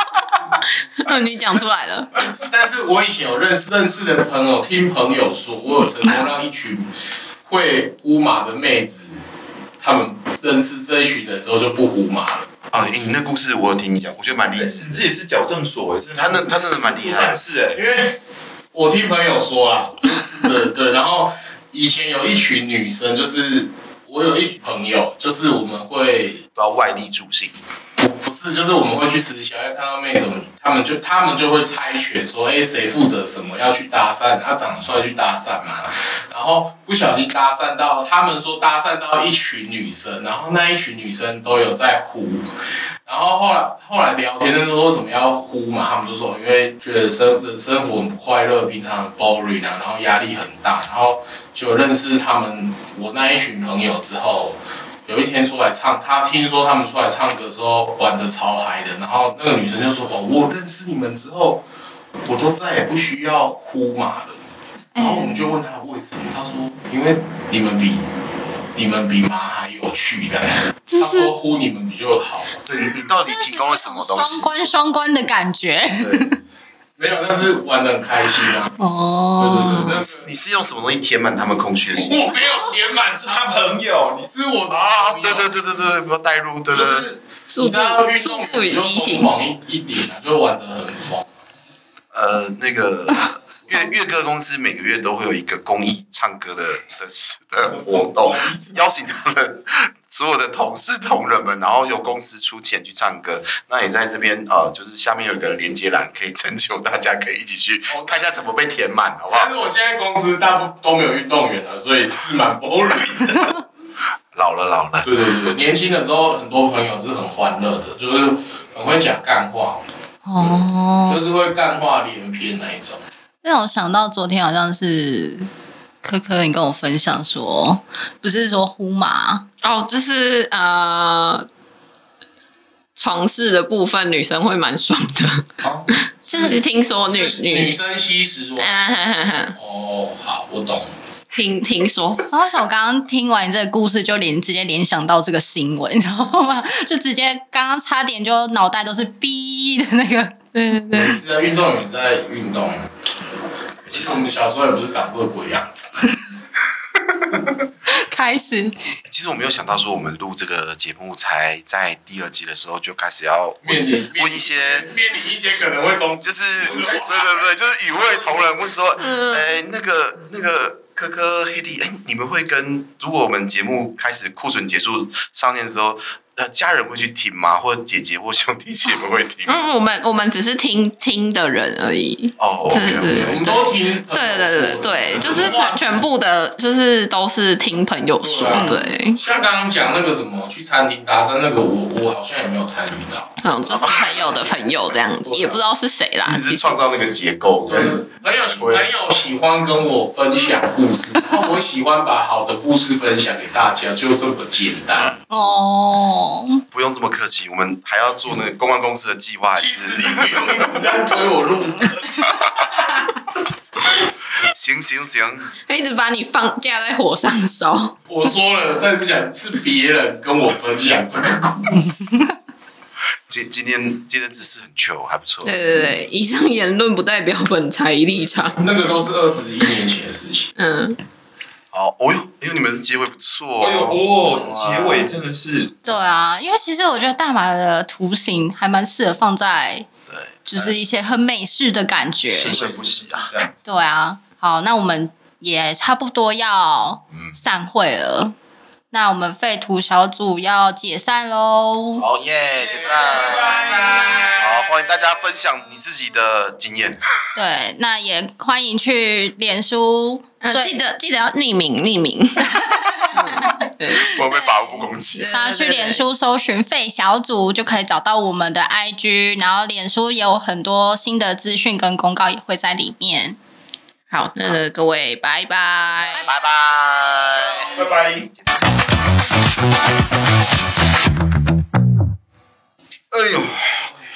嗯，你讲出来了，但是我以前有认识认识的朋友，听朋友说，我有成功让一群会呼马的妹子，他们认识这一群人之后就不呼马了。啊、你你那故事我有听你讲，我觉得蛮励志。你这也是矫正所哎，真的他那他真的蛮是厉害战，士哎，因为我听朋友说啦， 对对，然后以前有一群女生，就是我有一群朋友，就是我们会都要外力助兴。不不是，就是我们会去吃宵夜，看到妹子，他们就他们就会猜拳说，哎，谁负责什么要去搭讪，他长得帅去搭讪嘛，然后不小心搭讪到，他们说搭讪到一群女生，然后那一群女生都有在呼，然后后来后来聊天的时候说什么要呼嘛，他们就说因为觉得生人生活很不快乐，平常很 boring 啊，然后压力很大，然后就认识他们我那一群朋友之后，有一天出来唱，他听说他们出来唱歌之后玩的超嗨的，然后那个女生就说哇，我认识你们之后，我都再也不需要呼嘛了。然后我们就问他为什么，他说因为你们比你们比马还有趣这样子，他说呼你们比较好玩。对你你到底提供了什么东双西？关双关的感觉对，没有，但是玩的很开心啊。对对对，哦，但你是是你是用什么东西填满他们空虚的心？我没有填满是他朋友，你是我的啊，朋友对对，对对对，不要带入，对就对对，是速你知度道运动速度员与就激疯情，狂一一点啊，就玩的很疯。呃，那 个乐乐歌公司每个月都会有一个公益唱歌的的的活动，邀请他们所有的同事同仁们，然后由公司出钱去唱歌。那也在这边呃，就是下面有一个连接栏，可以征求大家可以一起去看一下怎么被填满，好不但好？是我现在公司大部都没有运动员了，所以是蛮 boring 的。老了老了，对对对对，年轻的时候很多朋友是很欢乐的，就是很会讲干话，哦，就是会干话连篇那一种。让我想到昨天好像是科科，你跟我分享说，不是说呼麻，哦，就是呃，床事的部分女生会蛮爽的， 啊，就是 听说女是女女，生吸食我。啊哈哈哈，哦，好，我懂了。 听听说，然后我刚刚听完这个故事，就连直接联想到这个新闻，你知道吗？ 就直接刚刚差点就脑袋都是逼的那个。对对对，是啊，运动员在运动。啊其实我们小时候也不是长这个鬼样子，开始其实我没有想到说我们录这个节目才在第二季的时候就开始要面临问一些面临一些可能会中就是对对对，就是与会同仁会说，嗯哎、那个那个科科黑弟，哎、你们会跟如果我们节目开始库存结束上线的时候，呃，家人会去听吗？或姐姐或兄弟姐妹会听吗？嗯，我们我们只是听听的人而已，哦对，OK 对对我 OK，们都听对对对对，就是全全部的，就是都是听朋友说，对对，像刚刚讲那个什么去餐厅搭讪那个，我我好像也没有参与到。嗯，就是朋友的朋友这样子，也不知道是谁啦，一其直实创造那个结构嗯嗯跟朋友喜朋友喜欢跟我分享故事，然后我喜欢把好的故事分享给大家，就这么简单。哦，不用这么客气，我们还要做那个公关公司的计划，还其实是你不用一直在推我入坑。行行行，一直把你放架在火上烧。 我说了，再次讲是别人跟我分享这个故事。今今天今天姿势很球，还不错。对对对，以上言论不代表本台立场。那个都是二十一年前的事情，嗯，哦，哦哟，哎呦，你们的结尾不错哎呦哦。哦，结尾真的是对啊，因为其实我觉得大麻的图形还蛮适合放在对，就是一些很美式的感觉。生生不息啊！这样，对啊，好，那我们也差不多要嗯散会了。那我们废图小组要解散喽！好耶，解散。拜拜。好，欢迎大家分享你自己的经验。 对，那也欢迎去脸书，呃，最记得记得要匿名匿 名，我会被法务部攻击。大家去脸书搜寻“费小组”就可以找到我们的 IG，然后脸书也有很多新的资讯跟公告也会在里面。好，那各位拜拜。拜拜。拜拜。哎呦。哎